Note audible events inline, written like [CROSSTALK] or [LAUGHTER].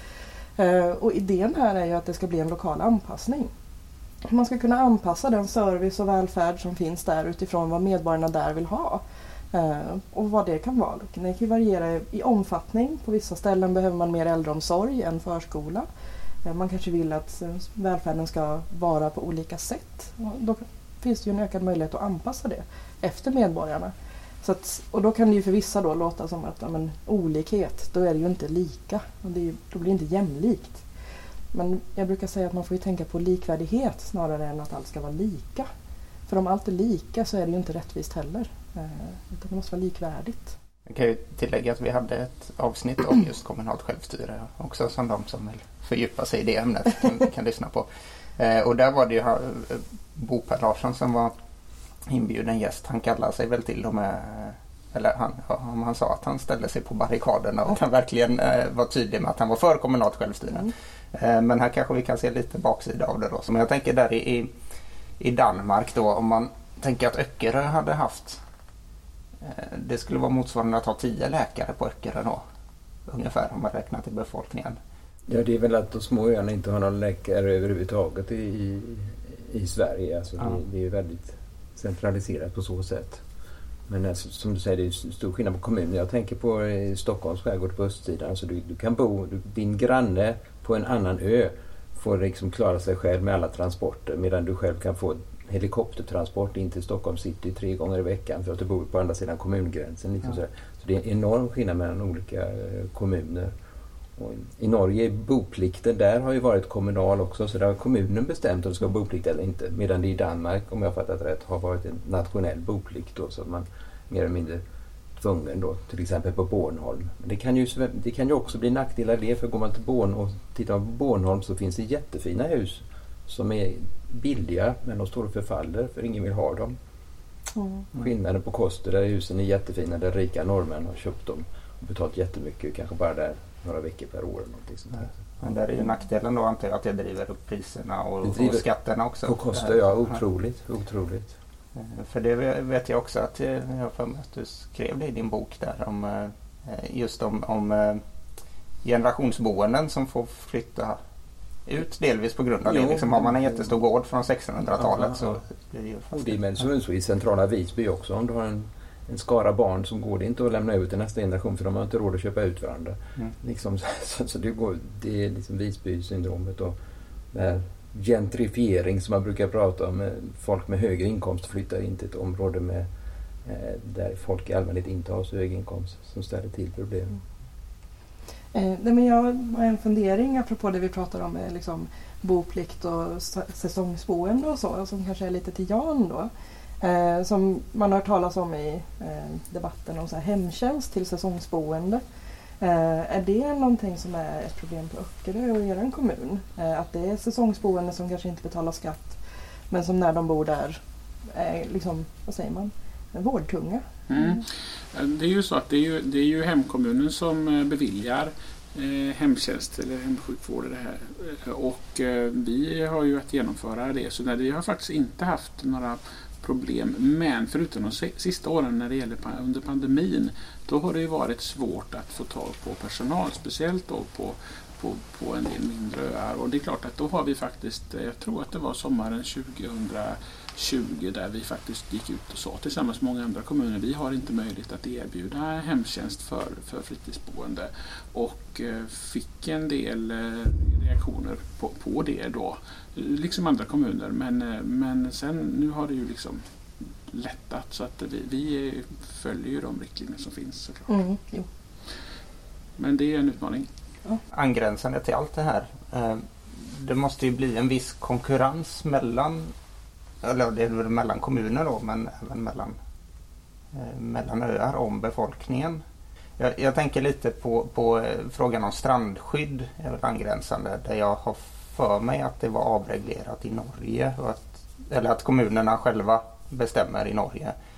Eh, och idén här är ju att det ska bli en lokal anpassning. Man ska kunna anpassa den service och välfärd som finns där utifrån vad medborgarna där vill ha. Eh, och vad det kan vara. Det kan variera i omfattning. På vissa ställen behöver man mer äldreomsorg än förskola. Eh, man kanske vill att välfärden ska vara på olika sätt. Då finns det ju en ökad möjlighet att anpassa det efter medborgarna. Så att, och då kan det ju för vissa då låta som att ja, men, olikhet, då är det ju inte lika. Och det är ju, då blir det inte jämlikt. Men jag brukar säga att man får ju tänka på likvärdighet snarare än att allt ska vara lika. För om allt är lika så är det ju inte rättvist heller. Eh, utan det måste vara likvärdigt. Jag kan ju tillägga att vi hade ett avsnitt om just kommunalt självstyre också som de som vill fördjupa sig i det ämnet kan, kan lyssna på. Eh, och där var det ju eh, Bo Per Larsson som var inbjuden gäst. Han kallar sig väl till och med eller han, om han sa att han ställde sig på barrikaderna och att han verkligen eh, var tydlig med att han var för kommunalt självstyre. Mm. Eh, men här kanske vi kan se lite baksida av det då. Så men jag tänker där i, i Danmark då om man tänker att Öckerö hade haft eh, det skulle vara motsvarande att ha tio läkare på Öckerö då. Ungefär om man räknar till befolkningen. Ja, det är väl att de små öarna inte har någon läkare överhuvudtaget i, i, i Sverige. Alltså Ja. det, det är väldigt centraliserat på så sätt. Men alltså, som du säger, det är stor skillnad på kommuner. Jag tänker på eh, Stockholms skärgård på östsidan. Alltså du, du kan bo, du, din granne på en annan ö får liksom klara sig själv med alla transporter medan du själv kan få helikoptertransport in till Stockholm city tre gånger i veckan för att du bor på andra sidan kommungränsen. Liksom Ja. så, så det är en enorm skillnad mellan olika eh, kommuner. I Norge är boplikten, där har ju varit kommunal också så där har kommunen bestämt om det ska vara boplikt eller inte. Medan det i Danmark, om jag har fattat rätt, har varit en nationell boplikt då så att man mer eller mindre tvungen då, till exempel på Bornholm. Men det kan ju, det kan ju också bli nackdelar det för går man till Born och tittar på Bornholm så finns det jättefina hus som är billiga men de står och förfaller för ingen vill ha dem. Mm. Skillnaden på Koster där husen är jättefina där rika norrmän har köpt dem och betalat jättemycket, kanske bara där några veckor per år. Eller någonting sånt där. Men där är ju nackdelen då antar jag att det driver upp priserna och, Det driver- och skatterna också. På Koster, ja otroligt, otroligt. Eh, För det vet jag också att eh, jag för mig att du skrev det i din bok där om eh, just om, om generationsboenden som får flytta ut delvis på grund av det. Jo. Liksom, har man en jättestor gård från 1600-talet Ja, så ja. blir det ju Och det är men så, så i centrala Visby också. Om du har en, en skara barn så går det inte att lämna ut till nästa generation för de har inte råd att köpa ut varandra. Mm. Liksom, [LAUGHS] så, så det, går, det är liksom Visby-syndromet och gentrifiering som man brukar prata om. eh, Folk med högre inkomst flyttar in till ett område med, eh, där folk i allmänhet inte har så hög inkomst som ställer till problem. Eh, nej, men jag har en fundering apropå det vi pratar om med liksom, boplikt och säsongsboende och så som kanske är lite till Jan då. Eh, som man har hört talas om i eh, debatten om så här, hemtjänst till säsongsboende. Eh, är det någonting som är ett problem på Öckerö och er kommun? Eh, att det är säsongsboende som kanske inte betalar skatt men som när de bor där är liksom, vad säger man, vårdtunga? Mm. Eh, det är ju så att det är ju, det är ju hemkommunen som eh, beviljar eh, hemtjänst eller hemsjukvård i det här. Eh, och eh, vi har ju att genomföra det. Så nej, vi har faktiskt inte haft några problem. Men förutom de sista åren när det gäller under pandemin då har det ju varit svårt att få tag på personal. Speciellt då på, på, på en del mindre öar. Och det är klart att då har vi faktiskt, eh, jag tror att det var sommaren 2020 där vi faktiskt gick ut och sa tillsammans med många andra kommuner vi har inte möjlighet att erbjuda hemtjänst för, för fritidsboende. Och eh, fick en del eh, reaktioner på, på det då. Liksom andra kommuner. Men, eh, men sen nu har det ju liksom lättat så att vi, vi följer ju de riktlinjer som finns såklart. Mm, jo. Men det är en utmaning. Angränsande till allt det här. Det måste ju bli en viss konkurrens mellan eller det är väl mellan kommuner då men även mellan, eh, mellan öar om befolkningen. Jag, jag tänker lite på, på eh, frågan om strandskydd är väl angränsande där jag har för mig att det var avreglerat i Norge. Och att, eller att kommunerna själva bestämmer i Norge.